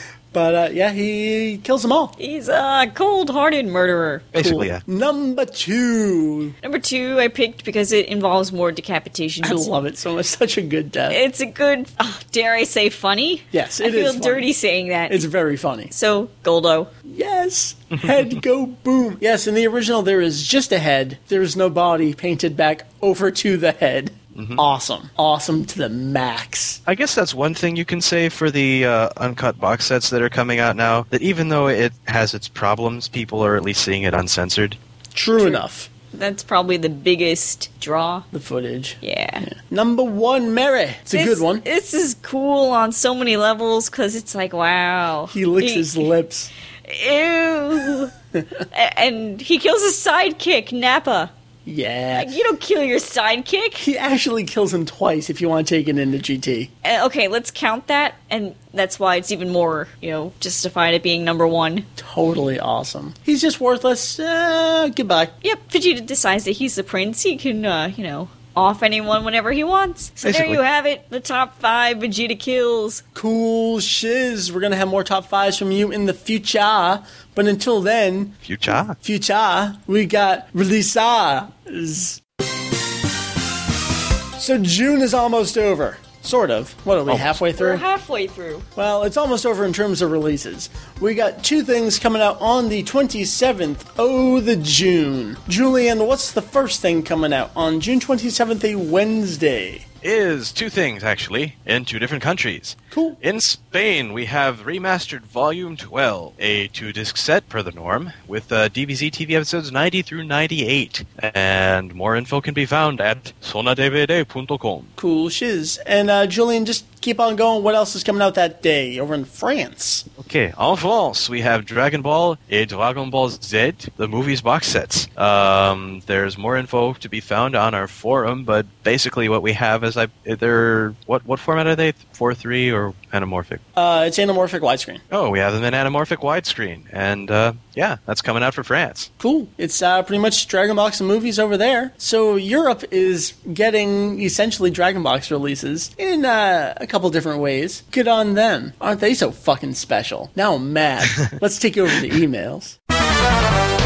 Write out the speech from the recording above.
But uh, yeah, he kills them all. He's a cold-hearted murderer. Basically, yeah. Number two. Number two, I picked because it involves more decapitations. I love it so much. Such a good death. It's a good, oh, dare I say, funny? Yes, I it feel is funny. dirty saying that. It's very funny. so, Guldo. Yes. Head go boom. Yes, in the original, there is just a head. There is no body painted back over to the head. Awesome. Awesome to the max. I guess that's one thing you can say for the uh, uncut box sets that are coming out now. That even though it has its problems, people are at least seeing it uncensored. True, enough. That's probably the biggest draw. The footage. Yeah. Number one, Meri. It's a This- good one. This is cool on so many levels because it's like, wow. He licks his lips. Ew. And he kills his sidekick, Nappa. Yeah. You don't kill your sidekick. He actually kills him twice if you want to take it into GT. Uh, okay, let's count that, and that's why it's even more, you know, justified it being number one. Totally awesome. He's just worthless. Uh, goodbye. Yep, Vegeta decides that he's the prince. He can, uh, you know, off anyone whenever he wants. So Basically. there you have it. The top five Vegeta kills. Cool shiz. We're going to have more top fives from you in the future. But until then, Future. future, we got releases. So June is almost over. Sort of. What are we, Almost. halfway through? We're halfway through. Well, it's almost over in terms of releases. We got two things coming out on the 27th. Oh, the June. Julian, what's the first thing coming out on June 27th, a Wednesday? Is two things actually in two different countries. Cool. In Spain, we have remastered Volume 12, a two disc set per the norm, with uh, DBZ TV episodes 90 through 98. And more info can be found at sonadvd.com. Cool shiz. And uh, Julian, just keep on going. What else is coming out that day over in France? Okay, en France, we have Dragon Ball et Dragon Ball Z, the movies box sets. Um, there's more info to be found on our forum, but basically what we have is I they're what what format are they? Four three or anamorphic? Uh, it's anamorphic widescreen. Oh, we have them in anamorphic widescreen, and uh, yeah, that's coming out for France. Cool. It's uh, pretty much Dragon Box and movies over there. So Europe is getting essentially Dragon Box releases in uh, a couple different ways. Good on them. Aren't they so fucking special? Now I'm mad. Let's take you over the emails.